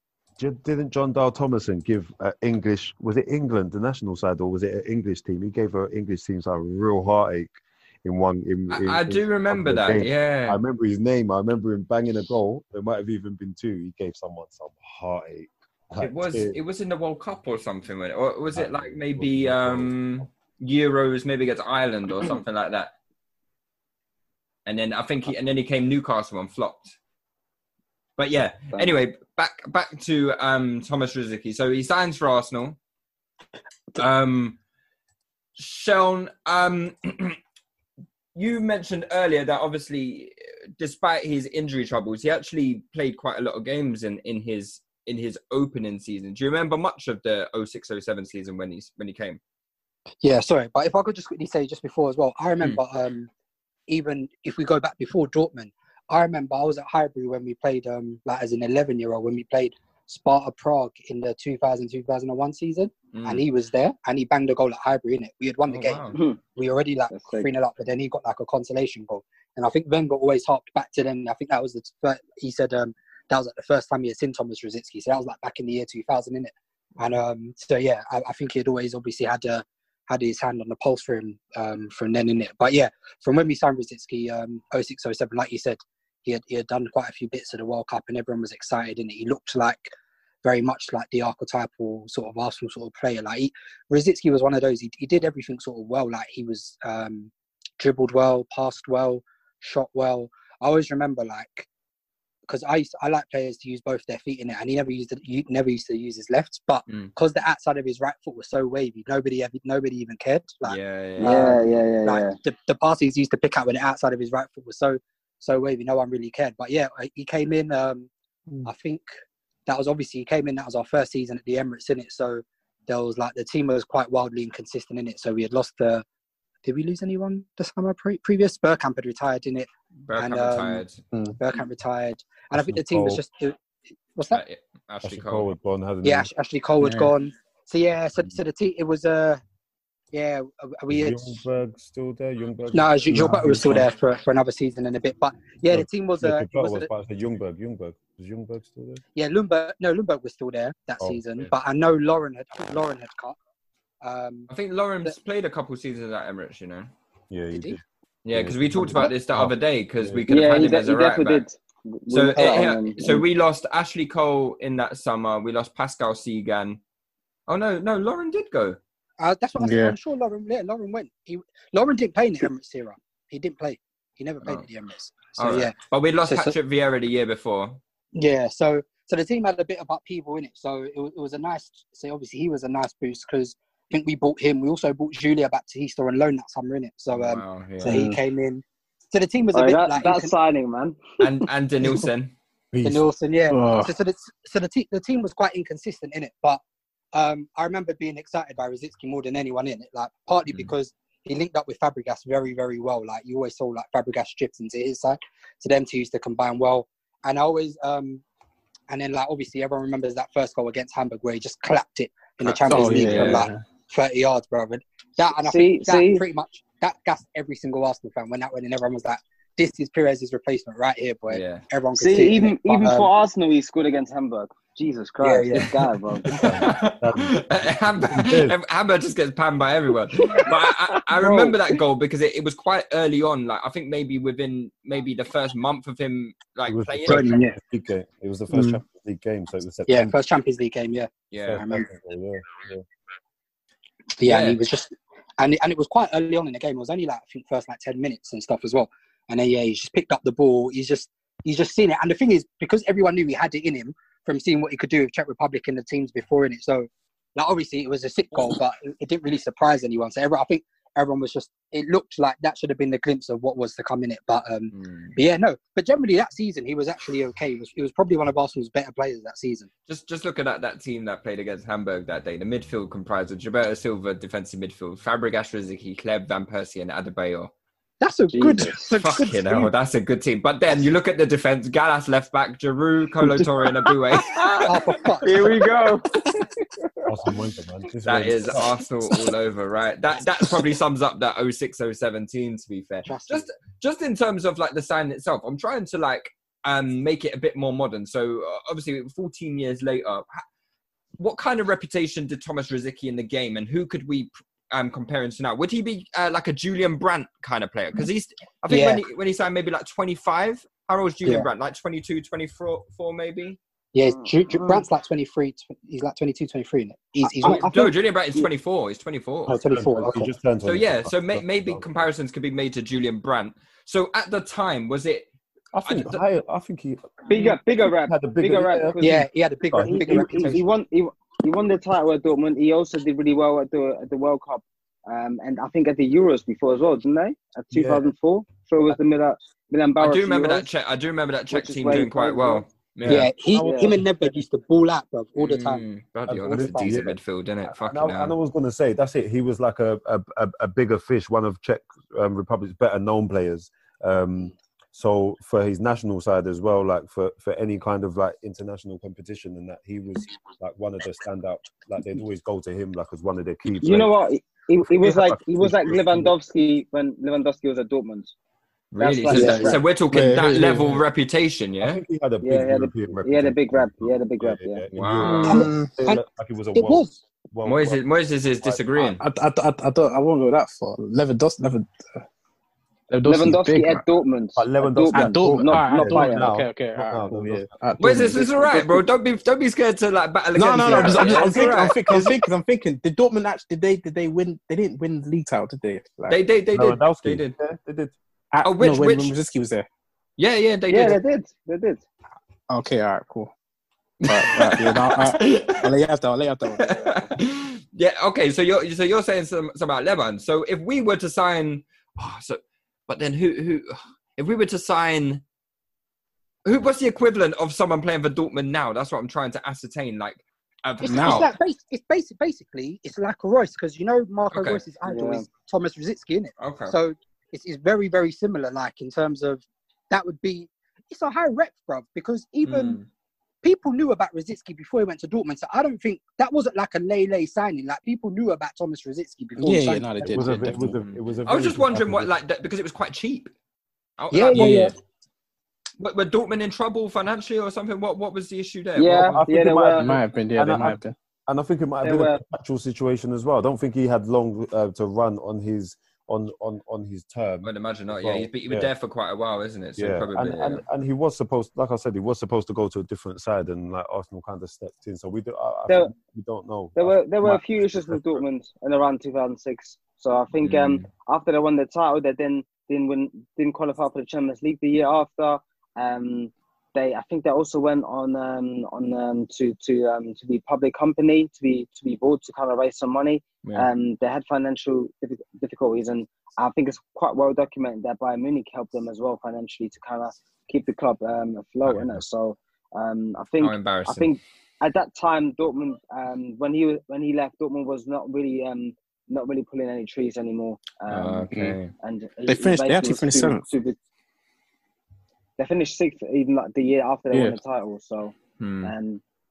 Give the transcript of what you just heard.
didn't Jon Dahl Tomasson give uh, English? Was it England, the national side, or was it an English team? He gave an English team a real heartache in one. In, in, I, I in do remember that. games. I remember his name. I remember him banging a goal. There might have even been two. He gave someone some heartache. Like, It was tears. it was in the World Cup or something, it? or was it like maybe um Euros, maybe against Ireland or something like that. And then I think he and then he came Newcastle and flopped. But yeah, anyway, back back to um Thomas Rosicky. So he signs for Arsenal. Um Sean, um you mentioned earlier that obviously despite his injury troubles, he actually played quite a lot of games in, in his in his opening season. Do you remember much of the 0607 season when he's when he came? Yeah, sorry, but if I could just quickly say just before as well, I remember Hmm. um, even if we go back before Dortmund, I remember I was at Highbury when we played um, like as an 11 year old when we played Sparta Prague in the 2000 2001 season, Mm. and he was there and he banged a goal at Highbury in it. We had won the Oh, game. wow. We already like That's sick. three 0 up, but then he got like a consolation goal. And I think Wenger always harped back to then. I think that was the first, he said um, that was like the first time he had seen Thomas Rosicky. So that was like back in the year 2000, in it. And um, so yeah, I, I think he had always obviously had uh, had his hand on the pulse for him um, from then in it. But yeah, from when we signed Rosicky, um, 0607, like you said, he had he had done quite a few bits of the World Cup, and everyone was excited. And he looked like very much like the archetypal sort of Arsenal sort of player. Like he, Rosicky was one of those. He, he did everything sort of well. Like he was um, dribbled well, passed well, shot well. I always remember like because I used I like players to use both their feet in it, and he never used it. He never used to use his left, but Mm. because the outside of his right foot was so wavy, nobody ever, nobody even cared. Like Yeah, yeah, Yeah, yeah, yeah, like yeah. the, the passes he used to pick out with the outside of his right foot was so so wavy, no one really cared. But yeah, he came in. Um, I think that was obviously he came in. That was our first season at the Emirates in it, so there was like the team was quite wildly inconsistent in it. So we had lost the. Did we lose anyone the summer pre- previous? Bergkamp had retired in it. Bergkamp and, um, retired. Bergkamp retired, and I think the team was just. It, what's that? Uh, Ashley Ashley Cole. Cole was gone, hasn't Yeah, he? Ash- Ashley Cole had Yeah. gone. So yeah, so, so the team it was uh yeah we had Is Ljungberg still there? Ljungberg? no Gil- No, Gilberto was still there for, for another season and a bit, but yeah, No, the team was Yeah, uh was was, a- but I said Ljungberg. Ljungberg. Was Ljungberg still there? yeah Ljungberg no Ljungberg was still there that Oh, season, okay. but I know Lauren had Lauren had cut. Um, I think Lawrence played a couple seasons at Emirates, you know. Yeah, he Did he? did. Yeah, Yeah, because we talked about this the Oh. other day because we could have Yeah, had him de- as a right back. did. So, were cut on yeah, so we lost Ashley Cole in that summer. We lost Pascal Cygan. Oh no, no, Lauren did go. Uh, that's what I said. Yeah. I'm sure Lauren yeah Lauren went. He Lauren didn't play in the Emirates era. He didn't play. He never played Oh. at the Emirates. So All right. yeah, But we lost So- so- Patrick Vieira the year before. Yeah, so so the team had a bit of upheaval in it. So it, it was a nice. So obviously he was a nice boost because I think we bought him. We also bought Julio Baptista on loan that summer in it. So um, wow, yeah. so he came in. So the team was a Oh, bit that, like that incon- signing, man. and and Denilson. the Beast. Nielsen, yeah. Oh. So, so the so the, te- the team was quite inconsistent in it, but um, I remember being excited by Rosicky more than anyone in it. Like partly Mm. because he linked up with Fabregas very very well. Like you always saw like Fabregas strips into his side, so them two used to combine well. And I always um, and then like obviously everyone remembers that first goal against Hamburg where he just clapped it in the Champions Oh, League yeah. from like 30 yards, bro. And that and I See- think that see? pretty much that gassed every single Arsenal fan when that went and everyone was like, "This is Perez's replacement right here, boy." Yeah. Everyone could See, see it, even? But, even um, for Arsenal, he scored against Hamburg. Jesus Christ, yeah. this guy, bro. Hamburg, Hamburg just gets panned by everyone. But I, I, I remember that goal because it, it was quite early on. Like I think maybe within maybe the first month of him like It was the playing. first Yeah. Champions League game. It was the first Mm. Champions League game, so it was yeah, first Champions League game, yeah. Yeah. First I remember. Champions yeah, yeah. Yeah, and he was just, and it, and it was quite early on in the game. It was only like I think first like ten minutes and stuff as well. And then yeah, he's just picked up the ball. He's just he's just seen it. And the thing is, because everyone knew he had it in him from seeing what he could do with Czech Republic in the teams before in it. So like obviously it was a sick goal, but it, it didn't really surprise anyone. So everyone, I think everyone was just it looked like that should have been the glimpse of what was to come in it. But um, Mm. but yeah, no. But generally that season he was actually okay. He was, he was probably one of Arsenal's better players that season. Just just looking at that team that played against Hamburg that day. The midfield comprised of Gilberto Silva, defensive midfield, Fabregas, Rosicky, Hleb, Van Persie, and Adebayor. That's a good, that's a good Fucking hell, team. that's a good team. But then you look at the defense: Gallas left back, Djourou, Kolo Touré, and Eboué. Oh, Here we go. Arsene Wenger, man. This That Wenger- is Arsenal all over, right? That that probably sums up that 06 07 team, to be fair. Trust me. Just just in terms of like the sign itself, I'm trying to like um make it a bit more modern. So uh, obviously 14 years later, ha- what kind of reputation did Thomas Rosicky in the game and who could we um, comparing to now, would he be uh, like a Julian Brandt kind of player? Because he's, I think Yeah. when he when he signed maybe like 25. How old is Julian Yeah. Brandt? Like 22, 24 four maybe. Yeah, Ju- Ju- Brandt's like 23. tw- He's like 22, 23. Isn't? He's, he's Oh, not, no, Julian Brandt is 24. He's 24. oh, 24. He just turned So yeah, so may, maybe comparisons could be made to Julian Brandt. So at the time, was it? I think I- I, I think he Bigger, bigger rap, had a bigger, bigger rap. yeah. he had a big, Oh, rep- he- big he, he, he won he, he won the title at Dortmund. He also did really well at the at the World Cup, um, and I think at the Euros before as well, didn't they? At Yeah. 2004, so it was the Milan Milan I do remember Euros. that. Czech, I do remember that Czech team doing quite played well. Yeah, he, Yeah. him and Nedved used to ball out, bro, all the time. Mm, bloody hell, All that's the a time, decent yeah. midfield, isn't it? And Fucking I, and I was going to say that's it. He was like a a, a, a bigger fish, one of Czech um, Republic's better known players. Um, so for his national side as well, like for, for any kind of like international competition, and that he was like one of the standout. Like they'd always go to him like as one of their key. You know what? He, he was like like, he was like he was- Lewandowski when Lewandowski was at Dortmund. Really? That's So, like- that- so we're talking Yeah, that yeah, level yeah. reputation, I yeah? think he had a big Yeah, he had a- European he had a big rap. He had a big rap. Yeah. in Wow. Europe. Mm, And like he was a It world- was. world- Moises, world- Moises is disagreeing. I, I, I, I don't. I won't go that far. Lewandowski. Levan, Lewandowski big, at man. Dortmund. But Lewandowski At At Dortmund. not, Alright, not at Bayern. Dortmund. Okay, okay. Not alright, now, cool, no, yeah. no. At Moises, Dortmund. it's all right, bro. Don't be don't be scared to like battle No, against no, no. me. I'm, just, I'm, just, I'm thinking. I'm thinking. I'm thinking. I'm thinking. Did Dortmund actually? Did they? Did they win? They didn't win the league title, did they? Like, They they they did. Lewandowski. They did. Yeah, they did. Oh, at, Oh, which- no, when, which- when Brzezinski was there. Yeah, yeah, they did. Yeah, did. they did. They did. Okay, all right, cool. All right, all right, yeah, no, all right. I'll lay you out that. I'll lay you out that one. yeah. Okay. So you're so you're saying some, some about Lebanon. So if we were to sign, oh, so but then who who if we were to sign, who what's the equivalent of someone playing for Dortmund now? That's what I'm trying to ascertain. Like of It's, now. it's like it's basic, basically it's like a Reus because you know Marco Okay. Reus's idol Yeah. is Thomas Rosicky, it? okay. So it's, it's very very similar. Like in terms of that would be it's a high rep, bro. Because even Mm. People knew about Rosicky before he went to Dortmund. So I don't think that wasn't like a lay lay signing. Like people knew about Thomas Rosicky before. Yeah, he yeah, no, they did. It was a, it was a, it was a I was just wondering what like that because it was quite cheap. I- Yeah, like, yeah, yeah. Were, were Dortmund in trouble financially or something? What what was the issue there? Yeah, What- I think yeah, it they might were. have might have been. Yeah, And they I- might have been. And I think it might have They been were- a contractual situation as well. I don't think he had long uh, to run on his on on on his term. I'd imagine not. as Yeah, he's been, he was Yeah. there for quite a while, isn't it? So yeah, probably. and, yeah. and and he was supposed, like I said, he was supposed to go to a different side, and like Arsenal kind of stepped in. So we do, I, I There- think we don't know. There were there were a few issues with Dortmund in around 2006. So I think Mm. um after they won the title, they then didn't win, didn't qualify for the Champions League the year after. Um, they I think they also went on um on um to to um to be public company to be to be bought to kind of raise some money. Yeah. Um, they had financial difficulties, and I think it's quite well documented that Bayern Munich helped them as well financially to kind of keep the club um afloat. Okay. innit? So um I think How embarrassing. I think at that time Dortmund, um, when he when he left, Dortmund was not really um, not really pulling any trees anymore. Um, Oh, okay. and They finished- they actually finished seventh. Super- They finished sixth, even like the year after they Yeah. won the title. So, Hmm. um,